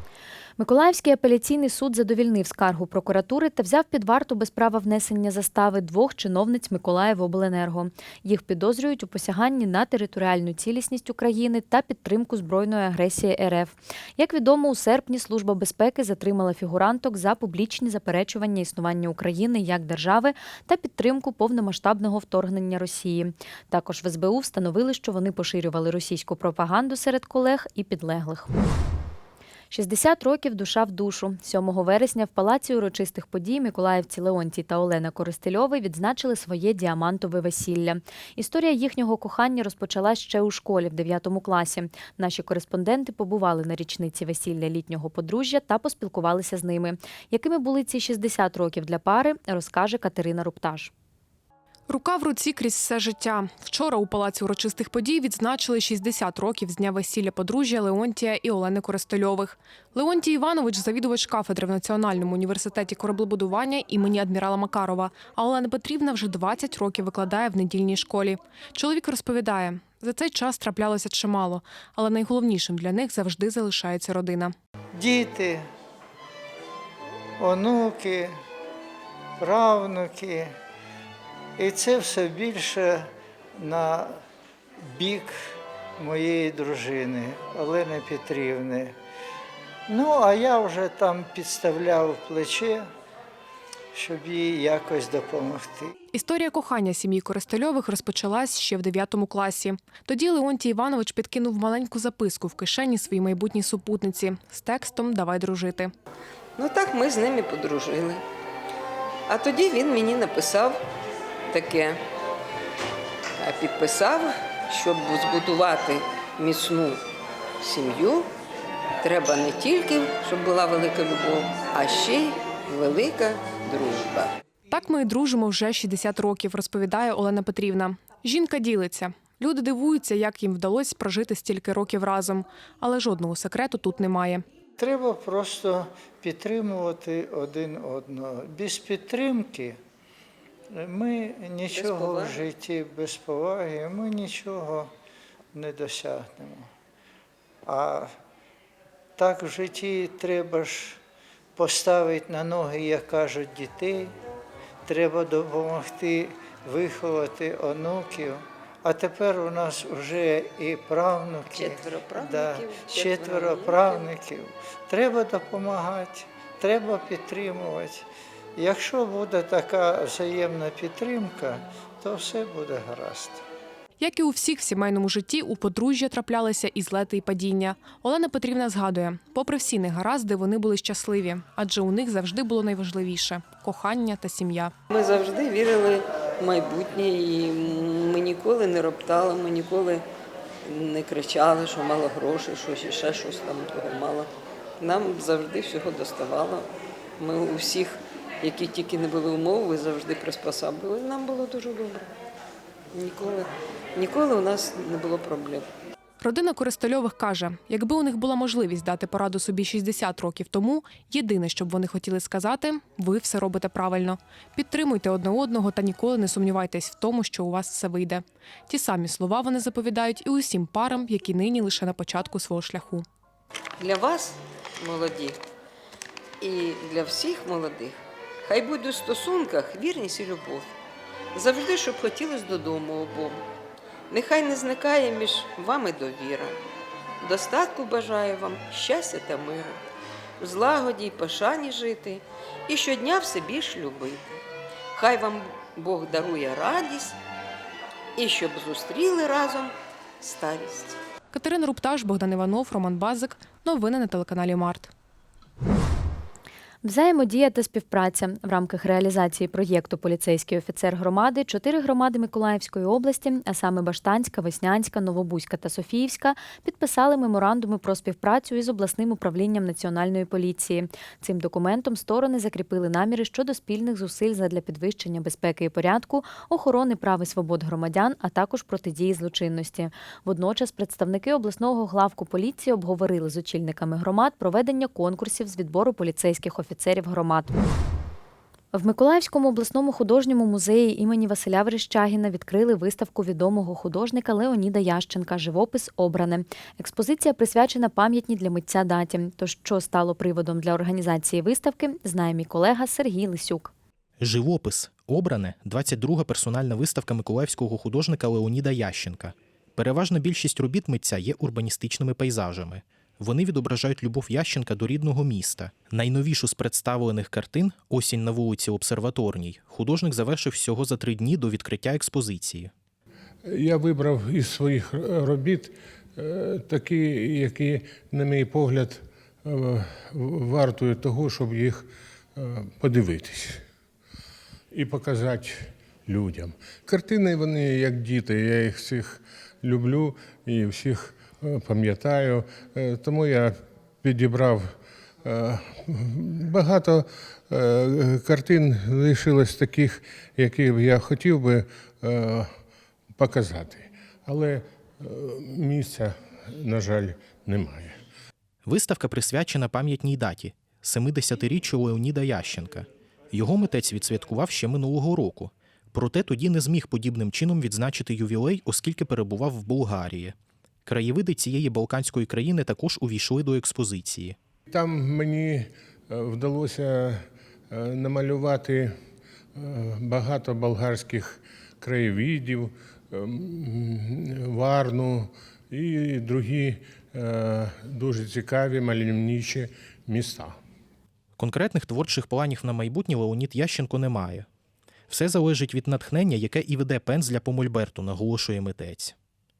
Миколаївський апеляційний суд задовільнив скаргу прокуратури та взяв під варту без права внесення застави двох чиновниць Миколаївобленерго. Їх підозрюють у посяганні на територіальну цілісність України та підтримку збройної агресії РФ. Як відомо, у серпні Служба безпеки затримала фігуранток за публічні заперечування існування України як держави та підтримку повномасштабного вторгнення Росії. Також в СБУ встановили, що вони поширювали російську пропаганду серед колег і підлеглих. 60 років душа в душу. 7 вересня в палаці урочистих подій Миколаївці Леонтій та Олена Користельови відзначили своє діамантове весілля. Історія їхнього кохання розпочалась ще у школі в 9 класі. Наші кореспонденти побували на річниці весілля літнього подружжя та поспілкувалися з ними. Якими були ці 60 років для пари, розкаже Катерина Рупташ. Рука в руці крізь все життя. Вчора у палаці урочистих подій відзначили 60 років з дня весілля подружжя Леонтія і Олени Користельових. Леонтій Іванович завідувач кафедри в Національному університеті кораблебудування імені адмірала Макарова. А Олена Петрівна вже 20 років викладає в недільній школі. Чоловік розповідає, за цей час траплялося чимало, але найголовнішим для них завжди залишається родина. діти, онуки, правнуки. І це все більше на бік моєї дружини Олени Петрівни. Ну, а я вже там підставляв плече, щоб їй якось допомогти. Історія кохання сім'ї Користельових розпочалась ще в 9 класі. Тоді Леонтій Іванович підкинув маленьку записку в кишені своїй майбутній супутниці з текстом Давай дружити. Ну так ми з ними подружили. А тоді він мені написав таке, а підписав, щоб збудувати міцну сім'ю, треба не тільки, щоб була велика любов, а ще й велика дружба. Так ми і дружимо вже 60 років, розповідає Олена Петрівна. Жінка ділиться. Люди дивуються, як їм вдалося прожити стільки років разом, але жодного секрету тут немає. Треба просто підтримувати один одного. Без підтримки ми нічого в житті без поваги, ми нічого не досягнемо. А так в житті треба ж поставити на ноги, як кажуть, дітей, треба допомогти виховати онуків. А тепер у нас вже і правнуки. Четверо правнуків, Да, четверо правнуків. Треба допомагати, треба підтримувати. Якщо буде така взаємна підтримка, то все буде гаразд. Як і у всіх в сімейному житті, у подружжя траплялися і злети і падіння. Олена Петрівна згадує, попри всі негаразди, вони були щасливі, адже у них завжди було найважливіше кохання та сім'я. Ми завжди вірили в майбутнє, і ми ніколи не роптали, ми ніколи не кричали, що мало грошей, що ще щось там того мало. Нам завжди всього доставало. Ми у всіх, які тільки не були умови, завжди приспосабили. Нам було дуже добре. Ніколи, ніколи у нас не було проблем. Родина Користельових каже, якби у них була можливість дати пораду собі 60 років тому, єдине, що б вони хотіли сказати, ви все робите правильно. Підтримуйте одне одного та ніколи не сумнівайтесь в тому, що у вас все вийде. Ті самі слова вони заповідають і усім парам, які нині лише на початку свого шляху. Для вас, молоді, і для всіх молодих, хай буде у стосунках вірність і любов. Завжди, щоб хотілося додому обом. Нехай не зникає між вами довіра. Достатку бажаю вам щастя та миру, в злагоді й пошані жити, і щодня все більш любити. Хай вам Бог дарує радість, і щоб зустріли разом старість. Катерина Рупташ, Богдан Іванов, Роман Базик. Новини на телеканалі Март. Взаємодія та співпраця в рамках реалізації проєкту Поліцейський офіцер громади чотири громади Миколаївської області, а саме Баштанська, Веснянська, Новобузька та Софіївська, підписали меморандуми про співпрацю із обласним управлінням національної поліції. Цим документом сторони закріпили наміри щодо спільних зусиль задля підвищення безпеки і порядку, охорони прав і свобод громадян, а також протидії злочинності. Водночас представники обласного главку поліції обговорили з очільниками громад проведення конкурсів з відбору поліцейських офіцерів громад. В Миколаївському обласному художньому музеї імені Василя Верещагіна відкрили виставку відомого художника Леоніда Ященка Живопис обране. Експозиція присвячена пам'ятній для митця даті. Тож, що стало приводом для організації виставки, знає мій колега Сергій Лисюк. Живопис обране 22-га персональна виставка миколаївського художника Леоніда Ященка. Переважна більшість робіт митця є урбаністичними пейзажами. Вони відображають любов Ященка до рідного міста. Найновішу з представлених картин Осінь на вулиці Обсерваторній художник завершив всього за три дні до відкриття експозиції. Я вибрав із своїх робіт е, такі, які, на мій погляд, е, вартують того, щоб їх е, подивитись і показати людям. Картини вони як діти, я їх всіх люблю і всіх пам'ятаю. Е, Тому я підібрав е, багато е, картин лишилось таких, які б я хотів би показати. Але місця, на жаль, немає. Виставка присвячена пам'ятній даті 70-річчю Леоніда Ященка. Його митець відсвяткував ще минулого року. Проте тоді не зміг подібним чином відзначити ювілей, оскільки перебував в Болгарії. Краєвиди цієї балканської країни також увійшли до експозиції. Там мені е, вдалося е, намалювати е, багато болгарських краєвидів, Варну і другі дуже цікаві мальовничі міста. Конкретних творчих планів на майбутнє Леонід Ященко не має. Все залежить від натхнення, яке і веде пензля по мольберту, наголошує митець.